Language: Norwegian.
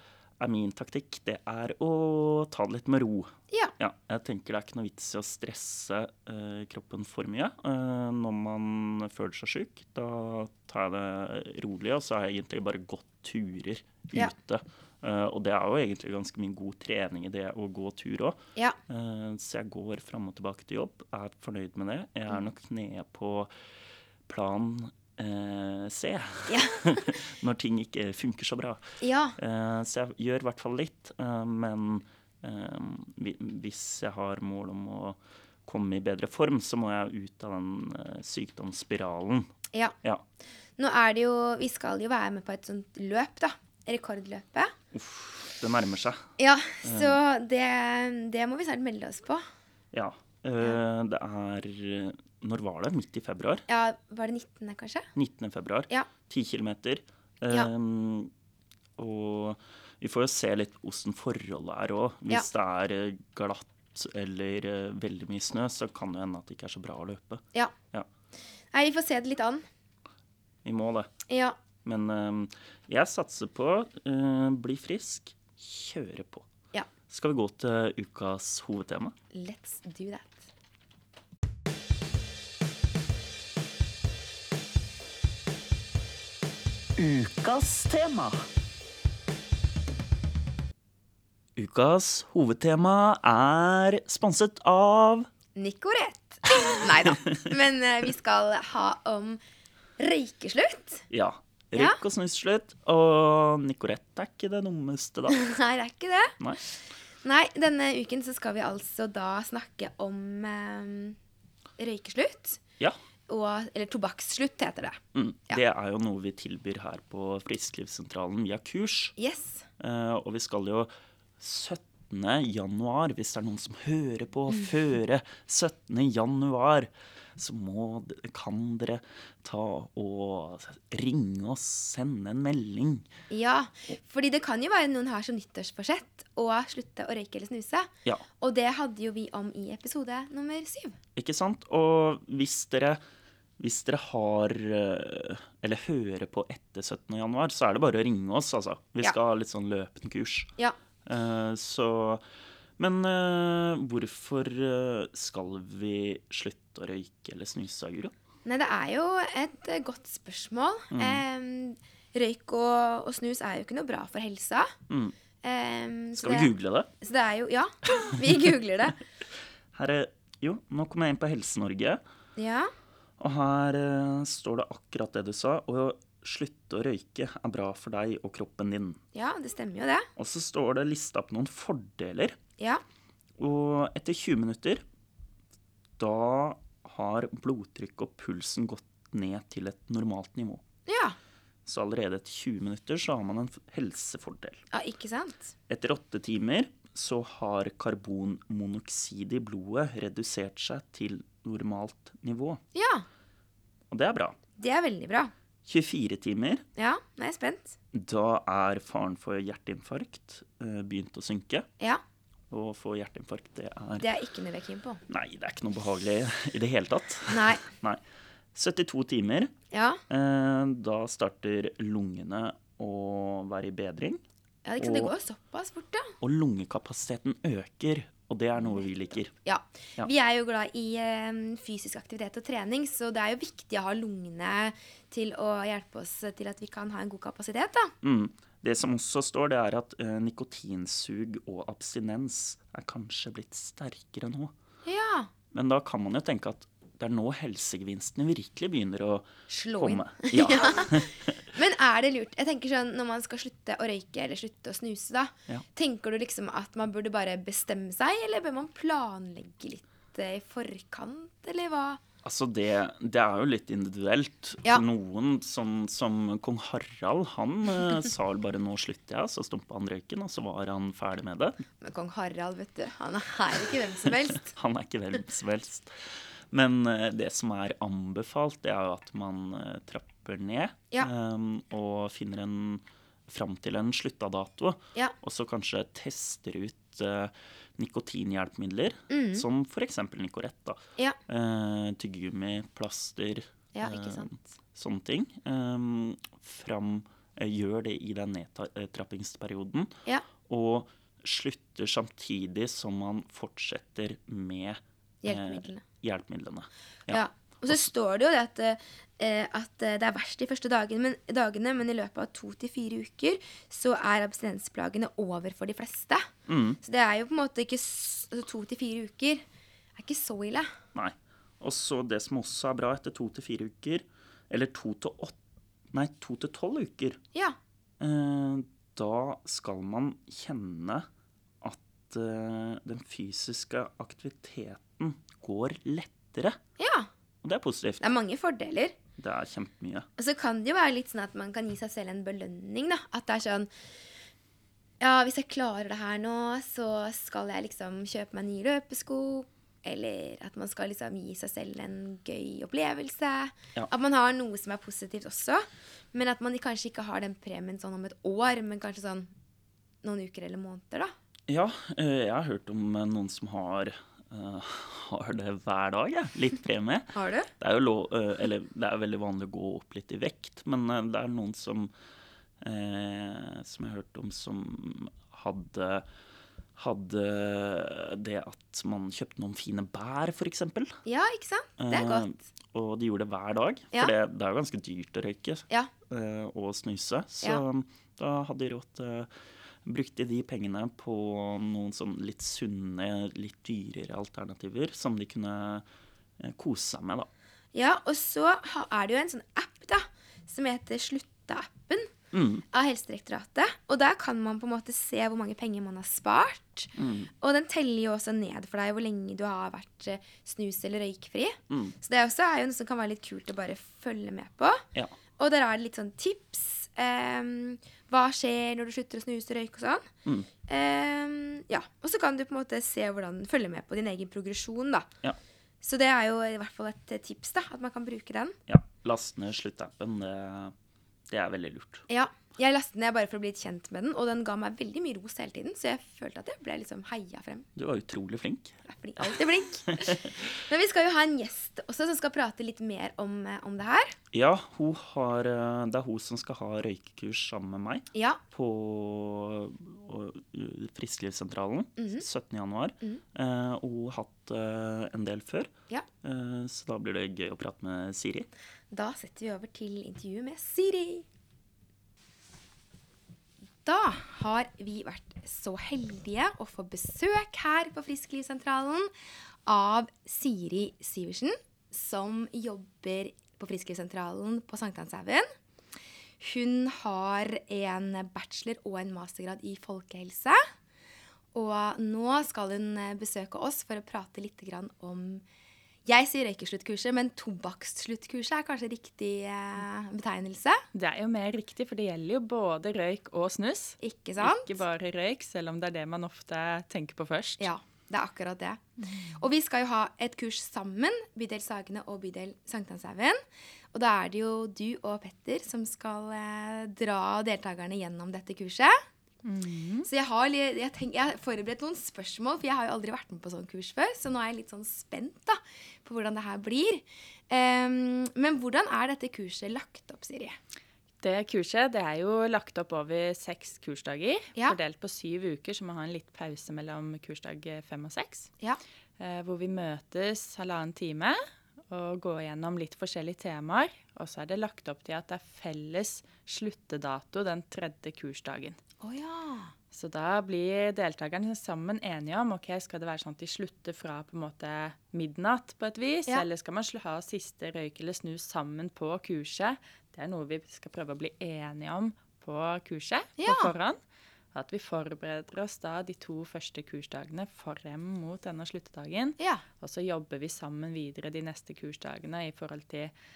er min taktikk, det er å ta det litt med ro. Ja. Ja, jeg tenker det er ikke noe vits i å stresse eh, kroppen for mye eh, når man føler seg syk. Da tar jeg det rolig, og så har jeg egentlig bare gått turer Ja. ute. Eh, og det er jo egentlig ganske mye god trening i det å gå tur òg. Ja. Eh, Så jeg går fram og tilbake til jobb, er fornøyd med det. Jeg er nok nede på plan eh, C Ja. når ting ikke funker så bra. ja. Eh, så jeg gjør i hvert fall litt, eh, men eh, hvi- hvis jeg har mål om å komme i bedre form, så må jeg ut av den eh, sykdomsspiralen. ja. Ja. Nå er det jo Vi skal jo være med på et sånt løp, da. Rekordløpet. Uff, det nærmer seg. Ja, så det, det må vi snart melde oss på. Ja. Eh, det er Når var det? Midt i februar? Ja, Var det 19., kanskje? 19. februar. Ja. 10 kilometer. Ja. Ehm, og vi får jo se litt åssen forholdet er òg. Ja. Hvis det er eh, glatt eller eh, veldig mye snø, så kan det hende at det ikke er så bra å løpe. Ja. Ja, Nei, vi får se det litt an. Vi må det. Ja. Men ehm, jeg satser på eh, bli frisk, kjøre på. ja. Skal vi gå til ukas hovedtema? Let's do that. Ukas tema. Ukas hovedtema er sponset av Nicorette. Nei da. Men eh, vi skal ha om røykeslutt. Ja. Ja. Røyk og snus slutt. Og Nicorette er ikke det dummeste, da. Nei, det er ikke det. Nei. Nei, denne uken så skal vi altså da snakke om eh, røykeslutt. Ja. Og, eller tobakksslutt, heter det. Mm. Ja. Det er jo noe vi tilbyr her på Frisklivssentralen via kurs. Yes. Eh, og vi skal jo 17. januar, hvis det er noen som hører på Mm. føre 17. januar, så må, d- kan dere ta og ringe oss, sende en melding. Ja, fordi det kan jo være noen har som nyttårsforsett å slutte å røyke eller snuse. Ja, Og det hadde jo vi om i episode nummer syv. ikke sant? Og hvis dere, hvis dere har eh, Eller hører på etter 17. januar, så er det bare å ringe oss, altså. Vi Ja. skal ha litt sånn løpende kurs. Ja. Eh, så Men eh, hvorfor eh, skal vi slutte å røyke eller snuse, Guro? Nei, det er jo et eh, godt spørsmål. Mm. Eh, røyk og, og snus er jo ikke noe bra for helsa. Mm. Eh, så Skal vi det- google det? Så det er jo Ja, vi googler det. Her er, jo, nå kom jeg inn på Helse-Norge, Ja. og her eh, står det akkurat det du sa. Å slutte å røyke er bra for deg og kroppen din. ja, det stemmer jo det. Og så står det lista opp noen fordeler. Ja. Og etter 20 minutter, da har blodtrykket og pulsen gått ned til et normalt nivå. Ja, Så allerede etter 20 minutter så har man en f- helsefordel. ja ikke sant? Etter åtte timer så har karbonmonoksid i blodet redusert seg til normalt nivå. Ja, Og det er bra. det er veldig bra. 24 timer, Ja, nå er jeg spent. da er faren for hjerteinfarkt eh, begynt å synke. Ja, Å få hjerteinfarkt, det er det er ikke noe vi er keen på. Nei, det er ikke noe behagelig i det hele tatt. Nei. Nei. 72 timer, Ja, eh, da starter lungene å være i bedring. ja ikke sant? det Og- går jo såpass fort, da. Og lungekapasiteten øker, og det er noe vi liker. Ja. Ja. Vi er jo glad i eh, fysisk aktivitet og trening, så det er jo viktig å ha lungene til å hjelpe oss til at vi kan ha en god kapasitet, da. Mm. Det som også står, det er at eh, nikotinsug og abstinens er kanskje blitt sterkere nå. Ja. Men da kan man jo tenke at det er nå helsegevinstene virkelig begynner å Slå inn. komme. Ja. Men er det lurt? Jeg tenker sånn, Når man skal slutte å røyke eller slutte å snuse, da, Ja. tenker du liksom at man burde bare bestemme seg, eller bør man planlegge litt eh, i forkant, eller hva? Altså det, det er jo litt individuelt. Ja. For noen, som, som kong Harald, han eh, sa vel bare 'nå slutter jeg', så stumpa han røyken, og så var han ferdig med det. Men kong Harald, vet du, han er ikke hvem som helst. Han er ikke hvem som helst. Men eh, det som er anbefalt, det er jo at man eh, trapper ned Ja. eh, og finner en fram til en slutta dato. Ja. Og så kanskje tester ut eh, nikotinhjelpemidler, som f.eks. Nicorette. da. Mm. Ja. Eh, tyggegummi, plaster, Ja, ikke eh, sant. sånne ting. eh, ehm, fram eh, gjør det i den nedtrappingsperioden. Ja. Og slutter samtidig som man fortsetter med eh, Hjelpemidlene. hjelpemidlene. Ja. Ja. Og så står det jo det at, eh, at det er verst de første dagene men, dagene, men i løpet av to til fire uker så er abstinensplagene over for de fleste. Så det er jo på en måte ikke s- altså, To til fire uker er ikke så ille. Nei. Og så det som også er bra etter to til fire uker, eller to til åtte Nei, to til tolv uker, Ja. eh, da skal man kjenne at eh, den fysiske aktiviteten går lettere. ja. Og det er positivt. Det er mange fordeler. Det er kjempemye. Og så kan det jo være litt sånn at man kan gi seg selv en belønning, da. At det er sånn Ja, hvis jeg klarer det her nå, så skal jeg liksom kjøpe meg nye løpesko. Eller at man skal liksom gi seg selv en gøy opplevelse. Ja. At man har noe som er positivt også. Men at man kanskje ikke har den premien sånn om et år, men kanskje sånn noen uker eller måneder, da. Ja, eh, jeg har hørt om eh, noen som har, eh, har det hver dag, jeg. Litt premie. Har du? Det er jo lov, eh, eller det er veldig vanlig å gå opp litt i vekt, men eh, det er noen som eh, Som jeg har hørt om som hadde hadde det at man kjøpte noen fine bær, f.eks. Ja, ikke sant? Det Eh. er godt. og de gjorde det hver dag. Ja. For det, det er jo ganske dyrt å røyke Ja. eh, og snuse. Så Ja. da hadde de råd til Brukte de pengene på noen sånn litt sunne, litt dyrere alternativer som de kunne eh, kose seg med, da. Ja, og så ha- er det jo en sånn app da, som heter Slutta-appen av Helsedirektoratet. Og der kan man på en måte se hvor mange penger man har spart. Mm. Og den teller jo også ned for deg hvor lenge du har vært eh, snus- eller røykfri. Mm. Så det også er jo noe som kan være litt kult å bare følge med på. Ja. Og der er det litt sånn tips. ehm, hva skjer når du slutter å snuse og røyke og sånn. Mm. Ehm, ja, Og så kan du på en måte se hvordan følge med på din egen progresjon, da. Ja. Så det er jo i hvert fall et eh, tips, da, at man kan bruke den. ja. Last ned sluttappen. Det, det er veldig lurt. Ja, Jeg lastet den ned bare for å bli litt kjent med den, og den ga meg veldig mye ros hele tiden, så jeg følte at jeg ble liksom heia frem. Du var utrolig flink. Jeg er flink, alltid flink. Men vi skal jo ha en gjest også som skal prate litt mer om, eh, om det her. Ja, hun har, eh, det er hun som skal ha røykekurs sammen med meg Ja, på og, uh, Frisklivssentralen 17.1. Eh, og hun har hatt eh, en del før, ja. eh, så da blir det gøy å prate med Siri. Da setter vi over til intervjuet med Siri. Da har vi vært så heldige å få besøk her på Frisklivssentralen av Siri Sivertsen, som jobber på Frisklivssentralen på Sankthanshaugen. Hun har en bachelor og en mastergrad i folkehelse. Og nå skal hun eh, besøke oss for å prate litt grann om Jeg sier røykesluttkurset, men tobakkssluttkurset er kanskje riktig eh, betegnelse? Det er jo mer riktig, for det gjelder jo både røyk og snus. Ikke sant? Ikke bare røyk, selv om det er det man ofte tenker på først. Ja, det er akkurat det. Og vi skal jo ha et kurs sammen, bydel Sagene og bydel Sankthanshaugen. Og da er det jo du og Petter som skal eh, dra deltakerne gjennom dette kurset. Så jeg har, li- jeg, tenk, jeg har forberedt noen spørsmål, for jeg har jo aldri vært med på sånn kurs før. Så nå er jeg litt sånn spent da, på hvordan det her blir. Ehm, men hvordan er dette kurset lagt opp, Siri? Det kurset det er jo lagt opp over seks kursdager, Ja. fordelt på syv uker, så man har en litt pause mellom kursdag fem og seks. Ja. eh, Hvor vi møtes halvannen time og går gjennom litt forskjellige temaer. Og så er det lagt opp til at det er felles sluttedato den tredje kursdagen. Å ja. Så da blir deltakerne sammen enige om ok, skal det være sånn at de slutter fra på en måte midnatt på et vis, Ja. eller skal man sl- ha siste røyk eller snus sammen på kurset. Det er noe vi skal prøve å bli enige om på kurset Ja. på forhånd. At vi forbereder oss da de to første kursdagene frem mot denne sluttedagen. Ja. Og så jobber vi sammen videre de neste kursdagene i forhold til